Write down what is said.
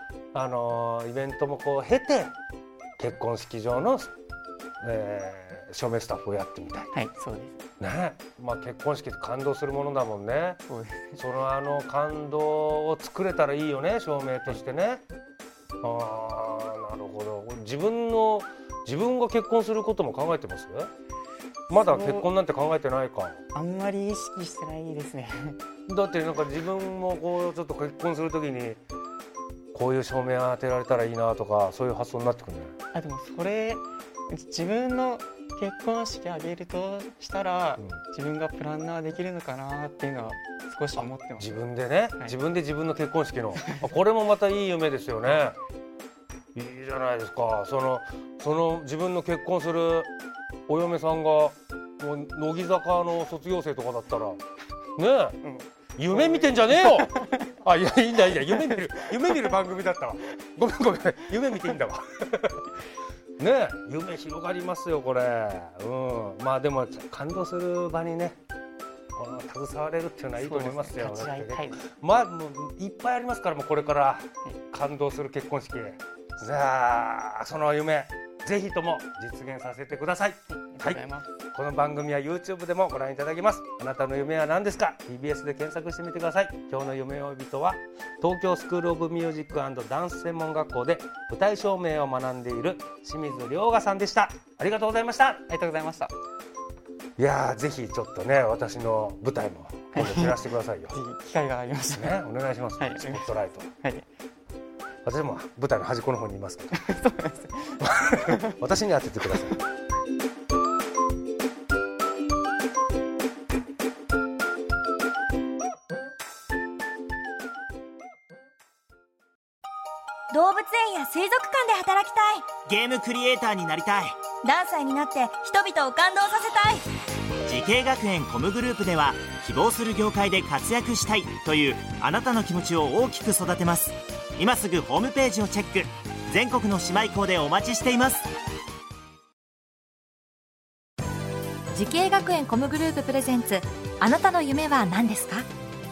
あのーイベントもこう経て結婚式場の、えー照明スタッフをやってみたい。はい、そうです。ね。まあ結婚式って感動するものだもんね。そうです。そのあの感動を作れたらいいよね照明としてね。ああなるほど。自分の自分が結婚することも考えてます？まだ結婚なんて考えてないか。あんまり意識してないですね。だってなんか自分もこうちょっと結婚するときにこういう照明当てられたらいいなとかそういう発想になってくるねあ、でもそれ自分の結婚式あげるとしたら、うん。自分がプランナーできるのかなっていうのは少し思ってます。自分でね、はい。自分で自分の結婚式の。あこれもまたいい夢ですよねじゃないですか。そのその自分の結婚するお嫁さんがもう乃木坂の卒業生とかだったらねえ、うん。夢見てんじゃねえよ！あいやいいんだいいんだ。夢見る。夢見る番組だったわ。ごめんごめん。夢見ていいんだわ。ねえ。夢広がりますよこれ。うん。まあでも感動する場にねこの携われるっていうのはいいと思いますよ。す。まあもういっぱいありますからもうこれから。感動する結婚式じゃあその夢ぜひとも実現させてください。ありがとうござい。この番組は YouTube でもご覧いただけます。あなたの夢は何ですか？TBS で検索してみてください。今日の夢追い人は東京スクールオブミュージックダンス専門学校で舞台照明を学んでいる清水亮賀さんでした。ありがとうございました。ありがとうございました。ぜいやーぜひちょっとね私の舞台も今度照らしてくださいよ。ひ機会がありましたら。ねお願いします、はいスポットライト。はい。私も舞台の端っこの方にいますけど 私に当ててください。動物園や水族館で働きたい。ゲームクリエイターになりたい。何歳になって人々を感動させたい。時系学園コムグループでは希望する業界で活躍したいというあなたの気持ちを大きく育てます今すぐホームページをチェック。全国の姉妹校でお待ちしています。時系学園コムグループプレゼンツあなたの夢は何ですか？